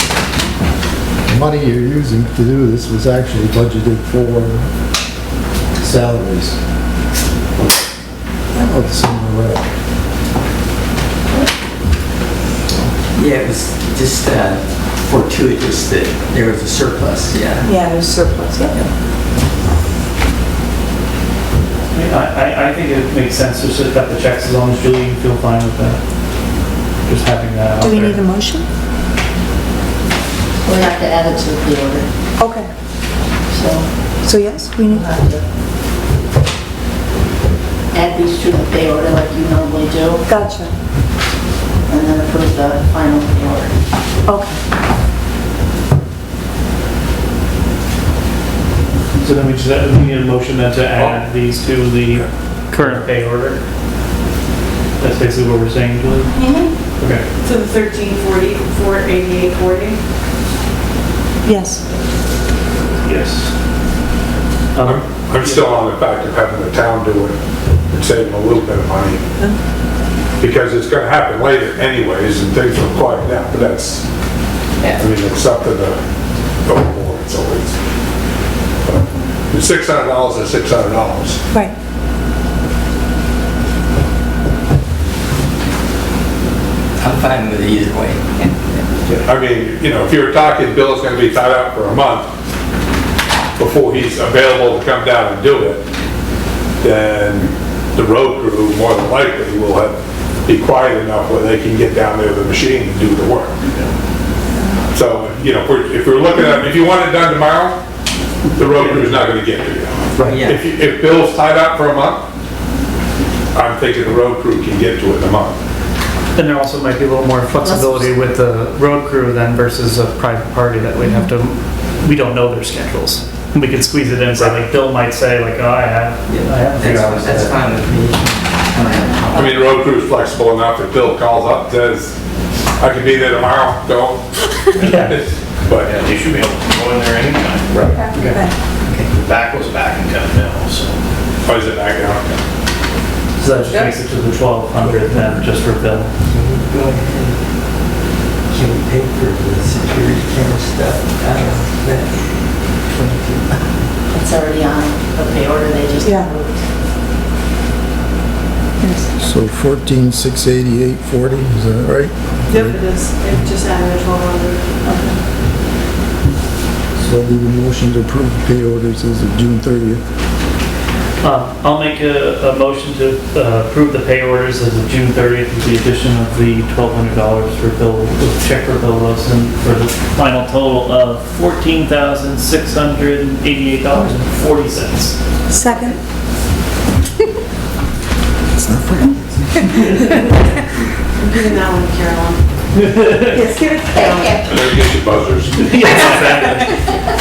The money you're using to do this was actually budgeted for salaries. Of the senior rep. Yeah, it was just uh, fortuitous that there was a surplus, yeah. Yeah, there's surplus, yeah. I mean, I, I- I think it makes sense to just cut the checks as long as Julie, you feel fine with that. Just having that out Do there. we need a motion? We have to add it to the order, Okay, so so yes, we need, we'll have to add these to the pay order like you normally do, gotcha. and then approve the final pay order. Okay, So then we just, uh, we need a motion then to Oh. add these to the current pay order. That's basically what we're saying, Julie? Mm-hmm. Okay, So the 1340, 48840? yes, yes. I'm Um, I'm still on the fact of having the town do it and saving a little bit of money. Because it's gonna happen later anyways, and things will quiet down, but that's, I mean, it's up to the the board, it's always. The six hundred dollars is six hundred dollars. right. I'm fine with it either way. I mean, you know, if you're talking, Bill's gonna be tied up for a month before he's available to come down and do it, then the road crew more than likely will have, be quiet enough where they can get down there with the machine and do the work. So, you know, if we're, if we're looking at, if you want it done tomorrow, the road crew's not gonna get to you. Right, yeah. If, you- if Bill's tied up for a month, I'm thinking the road crew can get to it in a month. And there also might be a little more flexibility with the road crew then versus a private party that we'd have to, we don't know their schedules. We could squeeze it in, so like Bill might say like, oh, I have, I have a few That's hours. that's fine with me. I don't have a problem. I mean, the road crew's flexible enough if Bill calls up, says, I can be there tomorrow, go. Yeah. But, Yeah, they should be able to go in there anytime. Right. Back was back and come down, so. or is it back out? So that just makes it to the twelve hundred then, just for Bill. Go ahead. Can we pay for the security camera stuff? I don't know, that 22. It's already on the pay order, they just Yeah. approved. Yes. So fourteen, six eighty-eight, forty, is that right? Yep, it is. It just added a 1200. So the motion to approve the pay orders is of June thirtieth. Uh, I'll make a, a motion to uh, approve the pay orders as of June 30th with the addition of the $1,200 for Bill, check for Bill Wilson for the final total of $14,688.40. Second, I'm giving that one to Carolyn. yes, give it, And then you get your buzzers. Yes, exactly.